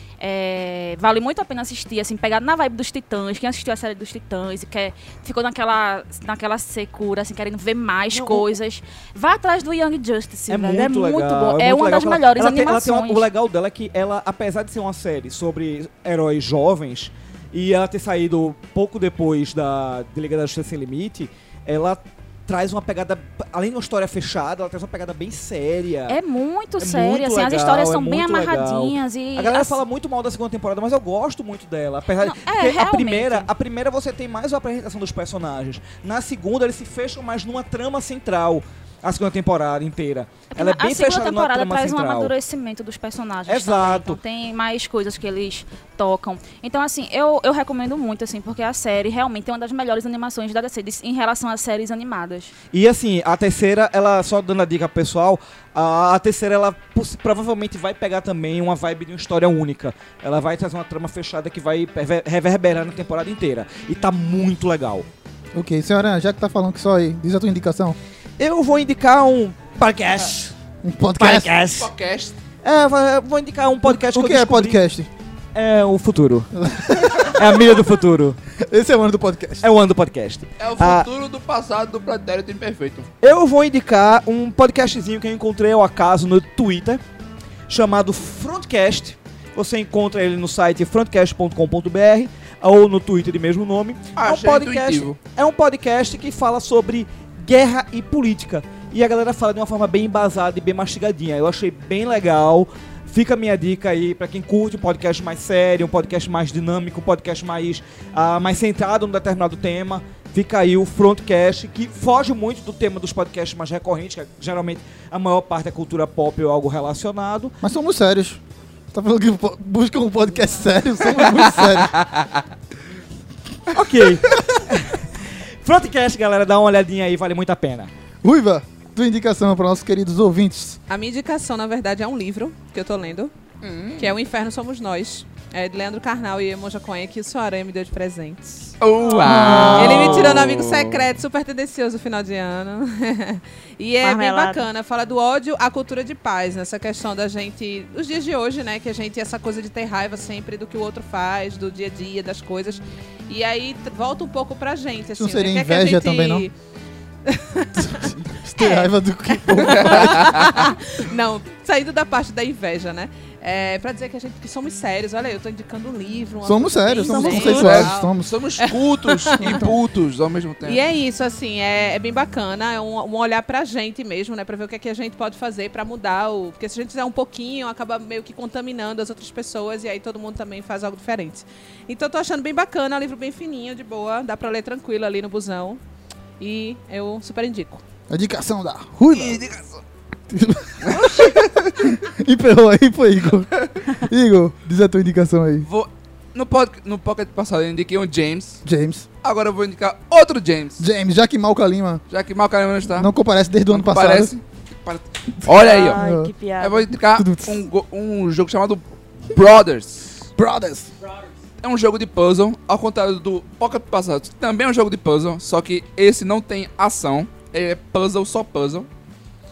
É, vale muito a pena assistir, assim, pegar na vibe dos Titãs, quem assistiu a série dos Titãs e quer, ficou naquela, naquela secura, assim, querendo ver mais Não, o- coisas, vá atrás do Young Justice, É velho, muito, é muito legal, bom, é, muito uma legal das que ela- melhores ela tem- ela animações. tem uma- o legal dela é que ela, apesar de ser uma série sobre heróis jovens e ela ter saído pouco depois da de Liga da Justiça Sem Limite, ela traz uma pegada, além de uma história fechada, ela traz uma pegada bem séria. É muito É séria, muito assim, as legal, histórias é são bem muito legal. amarradinhas e A galera assim, fala muito mal da segunda temporada, mas eu gosto muito dela. Apesar Não, de, é, porque a realmente. primeira, a primeira você tem mais uma apresentação dos personagens. Na segunda eles se fecham mais numa trama central. A segunda temporada inteira. Ela é bem a segunda fechada numa temporada trama traz um central. amadurecimento dos personagens. Exato. também, então tem mais coisas que eles tocam. Então, assim, eu, eu recomendo muito, assim, porque a série realmente é uma das melhores animações da DC de- em relação às séries animadas. E assim, a terceira, ela, só dando a dica pro pessoal, a, a terceira, ela poss- provavelmente vai pegar também uma vibe de uma história única. Ela vai trazer uma trama fechada que vai perver- reverberar na temporada inteira. E tá muito legal. Ok, senhora, já que tá falando que só aí, diz a tua indicação. Eu vou indicar um podcast. Um podcast. Podcast. É, eu vou- eu vou indicar um podcast o que que eu é descobri. podcast? É o futuro. é a mídia do futuro. Esse é o ano do podcast. É o ano do podcast. É o Ah. futuro do passado do pretérito imperfeito. Eu vou indicar um podcastzinho que eu encontrei ao acaso no Twitter, chamado Frontcast. Você encontra ele no site frontcast.com.br ou no Twitter de mesmo nome. é, Achei um podcast, intuitivo. é um podcast que fala sobre guerra e política. E a galera fala de uma forma bem embasada e bem mastigadinha. Eu achei bem legal. Fica a minha dica aí pra quem curte um podcast mais sério, um podcast mais dinâmico, um podcast mais, ah, mais centrado num determinado tema. Fica aí o Frontcast, que foge muito do tema dos podcasts mais recorrentes, que é, geralmente a maior parte é cultura pop ou algo relacionado. Mas somos sérios. Tá falando que po- busca um podcast sério, somos muito sérios. Ok. Frontcast, galera, dá uma olhadinha aí, vale muito a pena. Ruiva, tua indicação para nossos queridos ouvintes. Hum. A minha indicação, na verdade, é um livro que eu tô lendo, que é O Inferno Somos Nós, É de Leandro Carnal e Monja Coen que o seu aranha me deu de presentes. Uau! Ele me tirou no Oh. amigo secreto, super tendencioso no final de ano. e é Marmelada. bem bacana, fala do ódio à cultura de paz, nessa questão da gente, os dias de hoje, né, que a gente essa coisa de ter raiva sempre do que o outro faz, do dia a dia, das coisas. E aí t- volta um pouco pra gente, assim, não o que seria é que a inveja gente- também, não? Você tem raiva do que Não, saindo da parte da inveja, né? É, pra dizer que a gente que somos sérios, olha, aí, eu tô indicando um livro. uma Somos coisa sérios, bem somos séria, conceituados, tal. somos. Somos cultos e putos ao mesmo tempo. E é isso, assim, é, é bem bacana, é um, um olhar pra gente mesmo, né? Pra ver o que, é que a gente pode fazer pra mudar o. Porque se a gente fizer um pouquinho, acaba meio que contaminando as outras pessoas e aí todo mundo também faz algo diferente. Então tô achando bem bacana, é um livro bem fininho, de boa, dá pra ler tranquilo ali no busão. E eu super indico. A indicação da Ruiva. Emperrou aí, foi Igor. Igor, diz a tua indicação aí. Vou- no, pod, no pocket passado eu indiquei um James. James. Agora eu vou indicar outro James. James, já que Malca Lima Já que mal não está. não comparece desde o ano passado. Parece. Pare- Olha aí, ó. Ai, que piada. Eu vou indicar um, go- um jogo chamado Brothers. Brothers. É um jogo de puzzle, ao contrário do Pocket Passado. Também é um jogo de puzzle, só que esse não tem ação. É puzzle, só puzzle.